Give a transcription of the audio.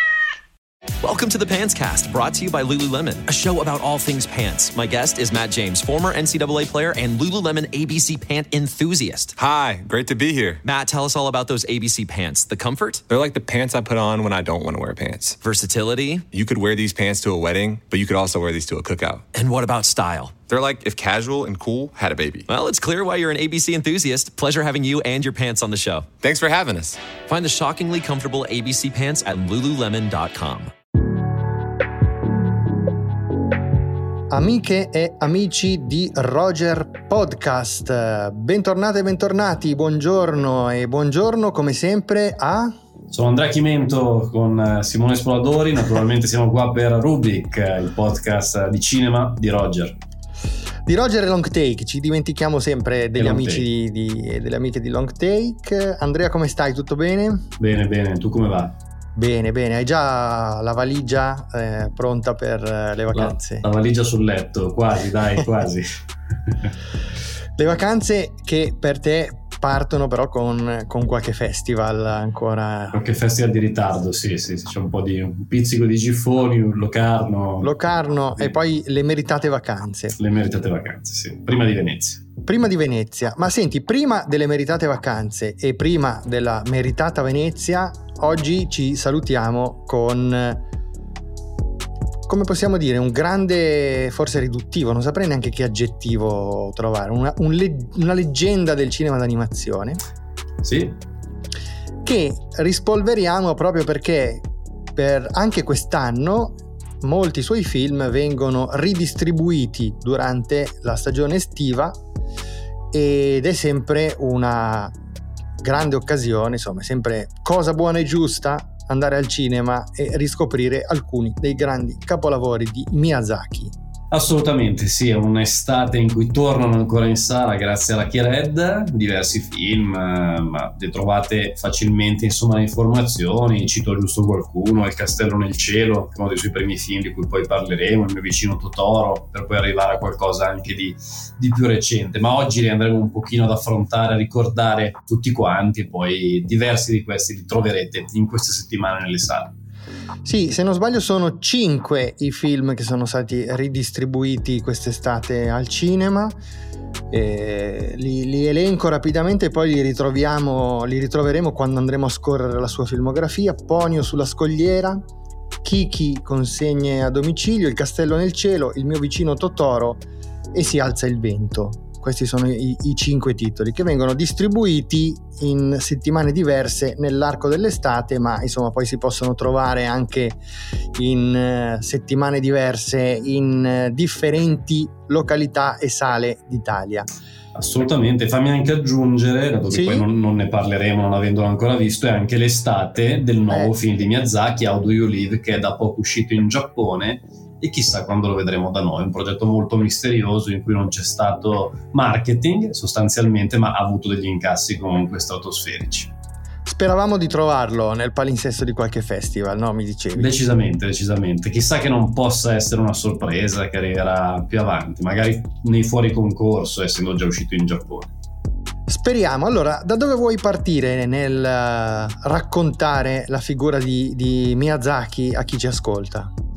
Welcome to the Pants Cast, brought to you by Lululemon, a show about all things pants. My guest is Matt James, former NCAA player and Lululemon ABC pant enthusiast. Hi, great to be here. Matt, tell us all about those ABC pants. The comfort, They're like the pants I put on when I don't want to wear pants. versatility, You could wear these pants to a wedding, but you could also wear these to a cookout. and what about style? They're like if casual and cool had a baby. Well, it's clear why you're an ABC enthusiast. Pleasure having you and your pants on the show. Thanks for having us. Find the shockingly comfortable ABC pants at lululemon.com. Amiche e amici di Roger Podcast, bentornate e bentornati, buongiorno e buongiorno come sempre a... Sono Andrea Chimento con Simone Spoladori, naturalmente siamo qua per Rubik, il podcast di cinema di Roger. Di Roger e Long Take, ci dimentichiamo sempre degli amici di, e delle amiche di Long Take. Andrea come stai? Tutto bene? Bene, bene, tu come va? Bene, bene, hai già la valigia eh, pronta per eh, le La, vacanze? la valigia sul letto, quasi, dai, quasi. Le vacanze che per te partono però con, con qualche festival ancora Qualche festival di ritardo, sì, sì, sì, c'è un po' di un pizzico di Giffoni, un Locarno. Locarno Sì. e poi le meritate vacanze. Le meritate vacanze, sì. Prima di Venezia. Prima di Venezia, ma senti, prima delle meritate vacanze e prima della meritata Venezia, oggi ci salutiamo con, come possiamo dire, un grande, forse riduttivo, non saprei neanche che aggettivo trovare, una, un le- una leggenda del cinema d'animazione Sì? che rispolveriamo proprio perché per anche quest'anno molti suoi film vengono ridistribuiti durante la stagione estiva ed è sempre una grande occasione, insomma, sempre cosa buona e giusta andare al cinema e riscoprire alcuni dei grandi capolavori di Miyazaki. Assolutamente sì, è un'estate in cui tornano ancora in sala grazie alla Key-Red diversi film, eh, ma le trovate facilmente insomma le informazioni, cito giusto qualcuno, Il Castello nel Cielo, uno dei suoi primi film di cui poi parleremo, Il mio vicino Totoro, per poi arrivare a qualcosa anche di, di più recente, ma oggi li andremo un pochino ad affrontare, a ricordare tutti quanti poi diversi di questi li troverete in queste settimane nelle sale. Sì, se non sbaglio sono cinque i film che sono stati ridistribuiti quest'estate al cinema. Eh, li, li elenco rapidamente e poi li li ritroveremo quando andremo a scorrere la sua filmografia. Ponio sulla scogliera, Kiki consegne a domicilio, Il castello nel cielo, Il mio vicino Totoro e Si alza il vento. Questi sono i, i cinque titoli che vengono distribuiti in settimane diverse nell'arco dell'estate, ma insomma poi si possono trovare anche in eh, settimane diverse in eh, differenti località e sale d'Italia. Assolutamente, fammi anche aggiungere, dato che Sì. poi non, non ne parleremo non avendolo ancora visto, è anche l'estate del nuovo Eh. film di Miyazaki, How Do You Live, che è da poco uscito in Giappone e chissà quando lo vedremo da noi. Un progetto molto misterioso in cui non c'è stato marketing sostanzialmente, ma ha avuto degli incassi comunque stratosferici. Speravamo di trovarlo nel palinsesto di qualche festival, no? Mi dicevi. Decisamente, decisamente. Chissà che non possa essere una sorpresa che arriverà più avanti, magari nei fuori concorso, essendo già uscito in Giappone. Speriamo. Allora, da dove vuoi partire nel eh, raccontare la figura di, di Miyazaki a chi ci ascolta?